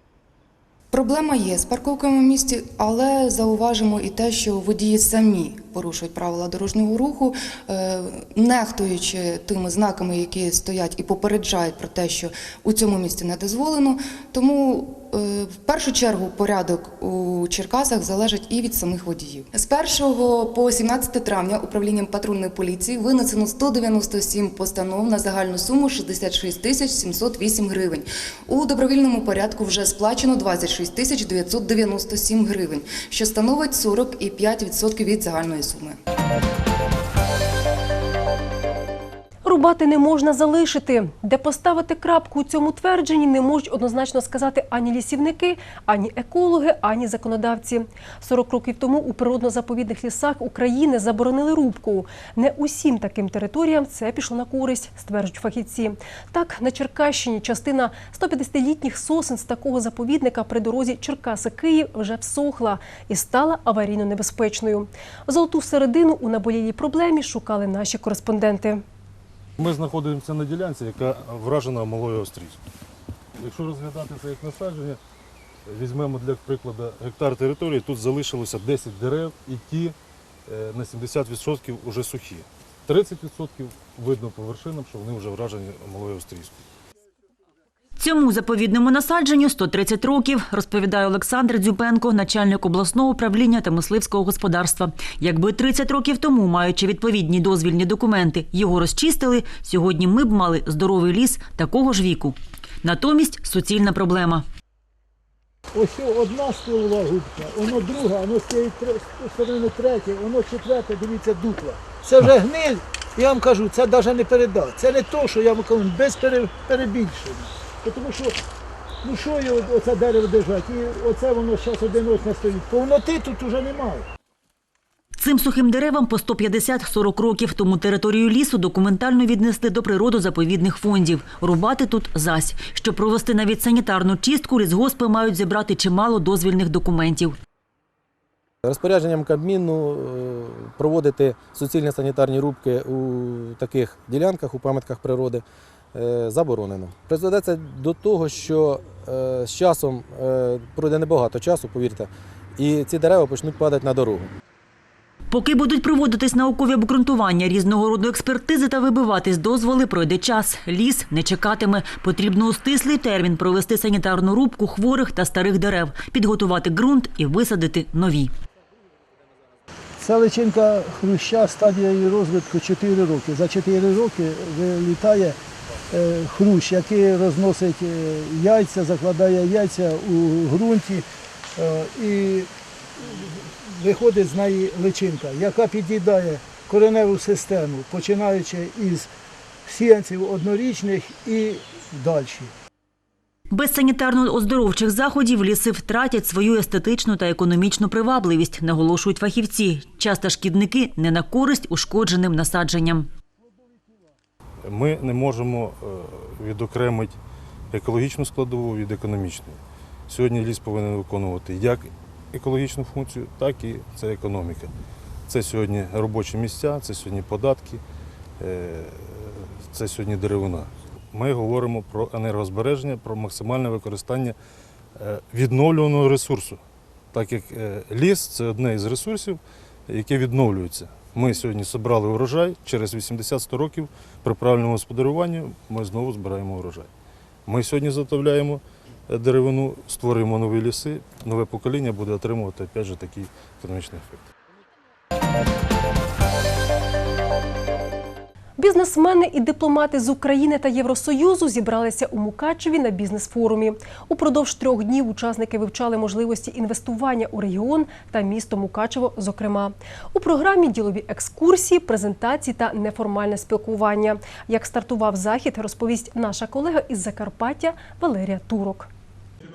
Проблема є з парковками в місті, але зауважимо і те, що водії самі порушують правила дорожнього руху, е, нехтуючи тими знаками, які стоять і попереджають про те, що у цьому місті не дозволено. Тому е, в першу чергу порядок у Черкасах залежить і від самих водіїв. З 1 по 17 травня управлінням патрульної поліції винесено 197 постанов на загальну суму 66 тисяч 708 гривень. У добровільному порядку вже сплачено 26 тисяч 997 гривень, що становить 45% від загальної загальної. Рубати не можна залишити. Де поставити крапку у цьому твердженні не можуть однозначно сказати ані лісівники, ані екологи, ані законодавці. 40 років тому у природно-заповідних лісах України заборонили рубку. Не усім таким територіям це пішло на користь, стверджують фахівці. Так, на Черкащині частина 150-літніх сосен з такого заповідника при дорозі Черкаси-Київ вже всохла і стала аварійно небезпечною. Золоту середину у наболілій проблемі шукали наші кореспонденти. Ми знаходимося на ділянці, яка вражена малою острізкою. Якщо розглядати це як насадження, візьмемо для прикладу гектар території, тут залишилося 10 дерев і ті е, на 70% вже сухі. 30% видно по вершинам, що вони вже вражені малою острізкою. Цьому заповідному насадженню 130 років, розповідає Олександр Дзюбенко, начальник обласного управління та мисливського господарства. Якби 30 років тому, маючи відповідні дозвільні документи, його розчистили, сьогодні ми б мали здоровий ліс такого ж віку. Натомість суцільна проблема. Ось одна стволова губка, воно друга, воно з цієї сторони третя, воно четверте, дивіться, дупла. Це вже гниль, я вам кажу, це навіть не переда. Це не то, що я вам кажу, без перебільшення. Тому що, ну що його оце дерево держать, і оце воно зараз одиночне стоїть. Повноти тут уже немає. Цим сухим деревам по 150-40 років, тому територію лісу документально віднесли до природозаповідних фондів. Рубати тут зась. Щоб провести навіть санітарну чистку, лісгоспи мають зібрати чимало дозвільних документів. Розпорядженням Кабміну е, проводити суцільні санітарні рубки у таких ділянках, у пам'ятках природи заборонено. Призведе це до того, що е, з часом е, пройде небагато часу, повірте, і ці дерева почнуть падати на дорогу. Поки будуть проводитись наукові обґрунтування різного роду експертизи та вибиватись дозволи, пройде час. Ліс не чекатиме. Потрібно у стислий термін провести санітарну рубку хворих та старих дерев, підготувати ґрунт і висадити нові. Це личинка хруща, стадія її розвитку 4 роки. За 4 роки вилітає е, хрущ, який розносить е, яйця, закладає яйця у ґрунті е, і виходить з неї личинка, яка під'їдає кореневу систему, починаючи із сіянців однорічних і далі. Без санітарно-оздоровчих заходів ліси втратять свою естетичну та економічну привабливість, наголошують фахівці. Часто шкідники не на користь ушкодженим насадженням. Ми не можемо е, відокремити екологічну складову від економічної. Сьогодні ліс повинен виконувати як екологічну функцію, так і це економіка. Це сьогодні робочі місця, це сьогодні податки, е, це сьогодні деревина. Ми говоримо про енергозбереження, про максимальне використання е, відновлюваного ресурсу, так як ліс це одне із ресурсів, яке відновлюється. Ми сьогодні зібрали урожай, через 80-100 років при правильному господарюванні ми знову збираємо урожай. Ми сьогодні заготовляємо е, деревину, створюємо нові ліси, нове покоління буде отримувати опять же, такий економічний ефект. Бізнесмени і дипломати з України та Євросоюзу зібралися у Мукачеві на бізнес-форумі. Упродовж трьох днів учасники вивчали можливості інвестування у регіон та місто Мукачево. Зокрема, у програмі ділові екскурсії, презентації та неформальне спілкування. Як стартував захід, розповість наша колега із Закарпаття Валерія Турок.